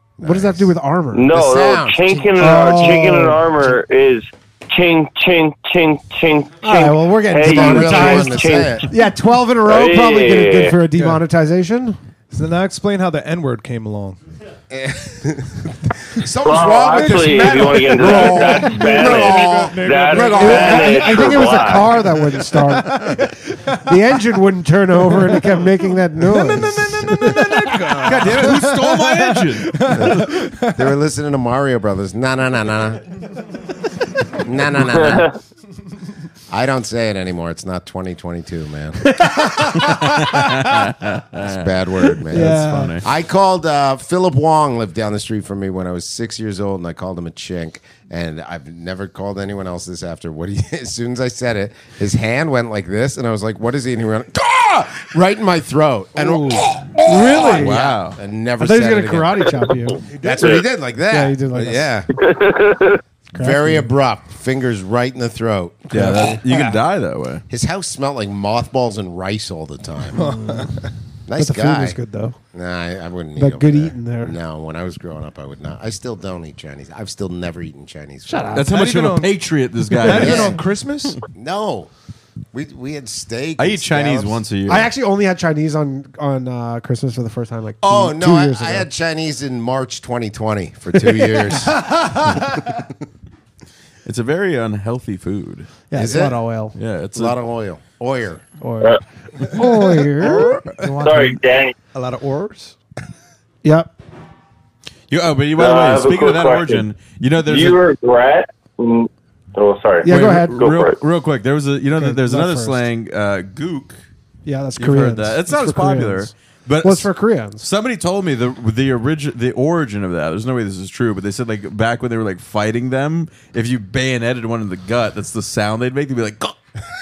What does that have to do with armor? No, The no, sound. chink in an Oh. chink in an armor is ching, ching, ching, ching, ching. All right, well, we're getting Hey, demonetized. ching, ching. yeah, 12 in a row probably good, good for a demonetization. So now explain how the N word came along. Something's Well, wrong with this actually, if you metal. wanna get into that, Wrong. that's Spanish. That's It was- Spanish I, I think for it was the black. car that wouldn't start. the engine wouldn't turn over, and it kept making that noise. God damn it, who stole my engine? they were listening to Mario Brothers. Na na na na. Na na na na. I don't say it anymore. It's not 2022, man. it's a bad word, man. Yeah. That's funny. I called uh, Philip Wong lived down the street from me when I was six years old, and I called him a chink. And I've never called anyone else this after. What he, as soon as I said it, his hand went like this, and I was like, "What is he?" And he went "Ah!" right in my throat, and really? wow, and never. I thought he was said gonna it again. karate chop you. He did. That's what he did, like that. Yeah, he did like that. yeah. Crafty. Very abrupt, fingers right in the throat. Yeah, that- you can die that way. His house smelled like mothballs and rice all the time. nice But the food guy. was good, though. Nah, I, I wouldn't. But eat good over eating there. No, when I was growing up, I would not. I still don't eat Chinese. I've still never eaten Chinese. Shut food. up. That's how much of a patriot this guy is. Christmas? no. We, we had steak. I and eat Chinese scallops. once a year. I actually only had Chinese on on uh, Christmas for the first time, like two- Oh two no! I, years I ago. had Chinese in March 2020 for two years. Oh, It's a very unhealthy food. Yeah, Is it's a lot it? of oil. Yeah, it's A lot of oil. Oil. Oil. Oil. Sorry, Danny. A lot of ors. Yep. You, oh, but you, by the Uh, I way, have a speaking of quick that question. origin, you know, there's you a, regret. Mm, Oh, sorry. Yeah, go ahead. Go for real, it. real quick. There was a, you know, Okay, there's go another first. slang, uh, gook. Yeah, that's You've heard Korean. that. It's not as popular, but well, it's for Koreans. Somebody told me the the origin the origin of that. There's no way this is true, but they said like back when they were like fighting them, if you bayoneted one in the gut, that's the sound they'd make. They'd be like, "Gah."